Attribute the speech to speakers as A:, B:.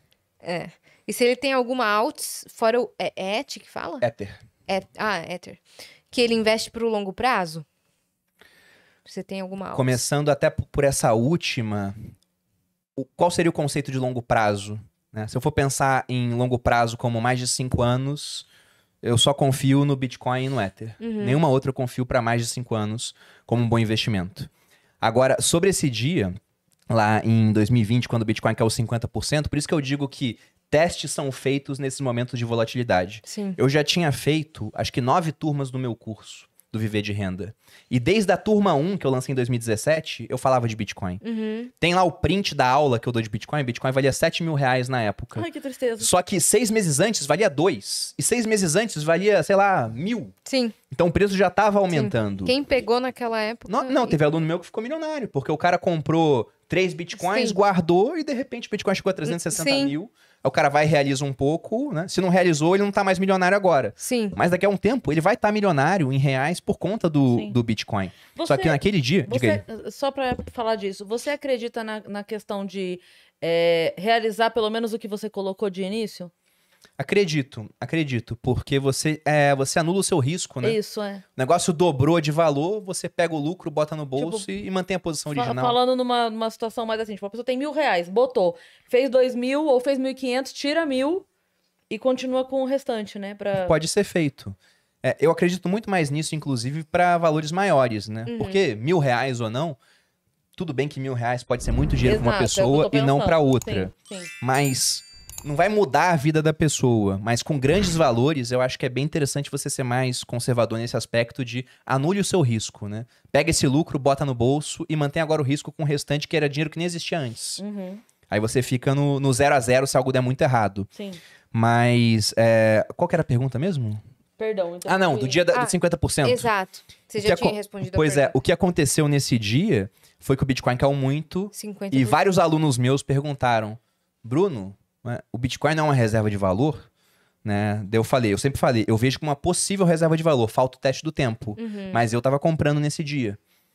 A: É. E se ele tem alguma alts, fora o. É ETH que fala?
B: Ether.
A: É, ah, Ether. Que ele investe pro longo prazo? Você tem alguma alts?
B: Começando até por essa última, o- qual seria o conceito de longo prazo? né? Se eu for pensar em longo prazo como mais de cinco anos, eu só confio no Bitcoin e no Ether.
A: Uhum.
B: Nenhuma outra eu confio para mais de cinco anos como um bom investimento. Agora, sobre esse dia, lá em 2020, quando o Bitcoin caiu 50%, por isso que eu digo que testes são feitos nesses momentos de volatilidade.
A: Sim.
B: Eu já tinha feito, acho que nove turmas do meu curso do Viver de Renda. E desde a turma 1, que eu lancei em 2017, eu falava de Bitcoin.
A: Uhum.
B: Tem lá o print da aula que eu dou de Bitcoin. Bitcoin valia 7 mil reais na época.
C: Ai, que tristeza.
B: Só que seis meses antes valia dois. E seis meses antes valia, sei lá, mil.
A: Sim.
B: Então o preço já estava aumentando.
A: Quem pegou naquela época.
B: Não, não, teve aluno meu que ficou milionário, porque o cara comprou três bitcoins,
A: Sim.
B: guardou e de repente o bitcoin chegou a 360
A: Sim.
B: mil. Aí o cara vai e realiza um pouco, né? Se não realizou, ele não tá mais milionário agora.
A: Sim.
B: Mas daqui a um tempo ele vai estar milionário em reais por conta do,
C: Sim.
B: do Bitcoin.
C: Você,
B: Só que naquele dia, diga aí.
C: você, só pra falar disso, você acredita na, na questão de é, realizar pelo menos o que você colocou de início?
B: Acredito, acredito, porque você, é, você anula o seu risco, né?
C: Isso, é.
B: O negócio dobrou de valor, você pega o lucro, bota no bolso e, e mantém a posição original.
C: falando numa, numa situação mais assim, tipo, a pessoa tem mil reais, botou, fez dois mil ou fez mil e quinhentos, tira mil e continua com o restante, né? Pra...
B: Pode ser feito. É, eu acredito muito mais nisso, inclusive, para valores maiores, né?
C: Uhum.
B: Porque mil reais ou não, tudo bem que mil reais pode ser muito dinheiro para uma
C: é
B: pessoa e não para outra.
C: Sim, sim.
B: mas não vai mudar a vida da pessoa. Mas com grandes valores, eu acho que é bem interessante você ser mais conservador nesse aspecto de anule o seu risco, né? Pega esse lucro, bota no bolso e mantém agora o risco com o restante, que era dinheiro que nem existia antes.
C: Uhum,
B: Aí você fica no, no zero a zero se algo der muito errado.
C: sim.
B: Mas, é, qual que era a pergunta mesmo?
C: Perdão. Então
B: Ah, não, do dia da,
A: Ah,
B: dos 50%.
A: Exato. Você já tinha respondido a
B: Pois é, o que aconteceu nesse dia foi que o Bitcoin caiu muito
A: 50%.
B: e vários alunos meus perguntaram: Bruno, né, o Bitcoin não é uma reserva de valor? Né? Eu falei, eu sempre falei, eu vejo como uma possível reserva de valor, falta o teste do tempo.
A: Uhum.
B: Mas eu tava comprando nesse dia.